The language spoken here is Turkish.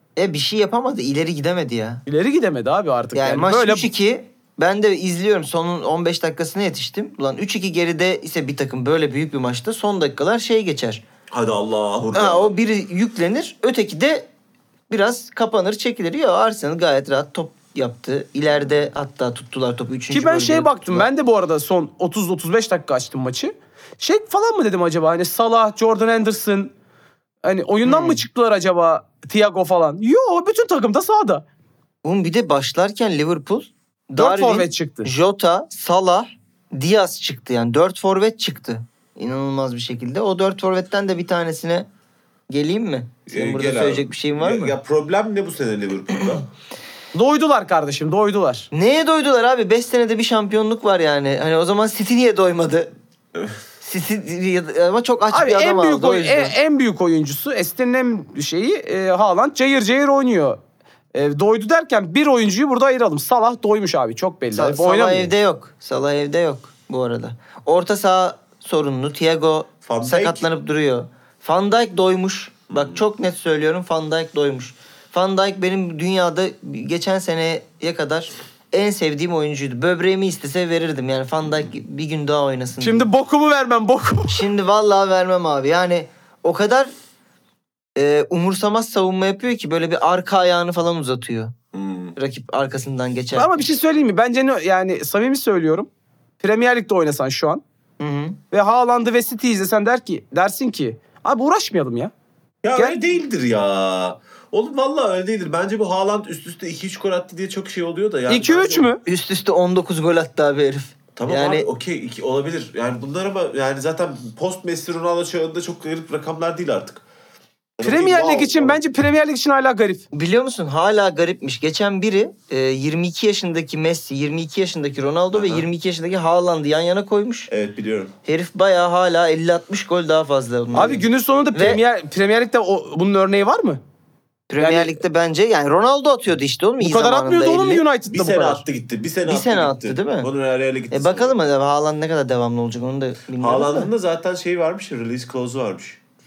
E bir şey yapamadı. ileri gidemedi ya. İleri gidemedi abi artık. Yani, Yani, maç böyle 3-2. Ben de izliyorum. Sonun 15 dakikasına yetiştim. Ulan 3-2 geride ise bir takım böyle büyük bir maçta son dakikalar şey geçer. Hadi Allah'a Ha, o biri yüklenir. Öteki de biraz kapanır çekilir. Yo Arsenal gayet rahat top yaptı. İleride hatta tuttular topu. Üçüncü Ki ben bölgede şeye baktım. tuttular. Ben de bu arada son 30-35 dakika açtım maçı. Şey falan mı dedim acaba? Hani Salah, Jordan Anderson hani oyundan Hmm. mı çıktılar acaba? Thiago falan. Yo bütün takım da sahada. Oğlum bir de başlarken Liverpool Dört Darwin, forvet çıktı. Jota, Salah, Diaz çıktı. Yani dört forvet çıktı. İnanılmaz bir şekilde. O dört forvetten de bir tanesine geleyim mi? Senin burada söyleyecek bir şeyin var Ee, ya, mı? Ya problem ne bu sene Liverpool'da? Doydular kardeşim doydular. Neye doydular abi? Beş senede bir şampiyonluk var yani. Hani o zaman City niye doymadı? Sisi ama çok açık Abi bir adam en büyük e, aldı o oy- yüzden. en, en büyük oyuncusu Esin'in en şeyi e, Haaland cayır cayır oynuyor. E, doydu derken bir oyuncuyu burada ayıralım. Salah doymuş abi çok belli. Sa- Hep Salah oynamıyor. evde yok. Salah evde yok bu arada. Orta saha sorunlu. Thiago Van Dijk. Hmm. sakatlanıp duruyor. Van Dijk doymuş. Bak çok net söylüyorum Van Dijk doymuş. Van Dijk benim dünyada geçen seneye kadar en sevdiğim oyuncuydu. Böbreğimi istese verirdim. Yani Van Dijk bir gün daha oynasın. diye. Şimdi bokumu vermem bokumu. Şimdi vallahi vermem abi. Yani o kadar e, umursamaz savunma yapıyor ki böyle bir arka ayağını falan uzatıyor. Hmm. Rakip arkasından geçer. Ama bir şey söyleyeyim mi? Bence ne- yani samimi söylüyorum. Premier Lig'de oynasan şu an Hı hı. ve Haaland'ı ve City'yi izlesen der ki, dersin ki abi uğraşmayalım ya. Ya Gel- öyle değildir ya. Oğlum vallahi öyle değildir. Bence bu Haaland üst üste 2-3 gol attı diye çok şey oluyor da. Yani 2-3 bence- mü? Üst üste 19 gol attı abi herif. Tamam yani abi okey iki- olabilir. Yani bunlar ama yani zaten post Messi Ronaldo çağında çok garip rakamlar değil artık. Yani Premier Lig wow için falan. bence Premier Lig için hala garip. biliyor musun hala garipmiş. Geçen biri e, 22 yaşındaki Messi, 22 yaşındaki Ronaldo ve Aha. 22 yaşındaki Haaland'ı yan yana koymuş. Evet biliyorum. Herif bayağı hala 50-60 gol daha fazla. bunların. Abi günün sonunda Ve- Premier, Premier Lig'de o, bunun örneği var mı? Premier yani- Lig'de bence yani Ronaldo atıyordu işte oğlum. Bu iyi kadar zamanında atmıyordu oğlum 50. United'da Bir bu sene kadar. attı gitti. Bir sene Bir attı sene gitti. attı, değil mi? Onun Real'e gitti. E bakalım hadi Haaland ne kadar devamlı olacak onu da bilmiyorum. Haaland'ın da. da zaten şey varmış ya release clause'u varmış.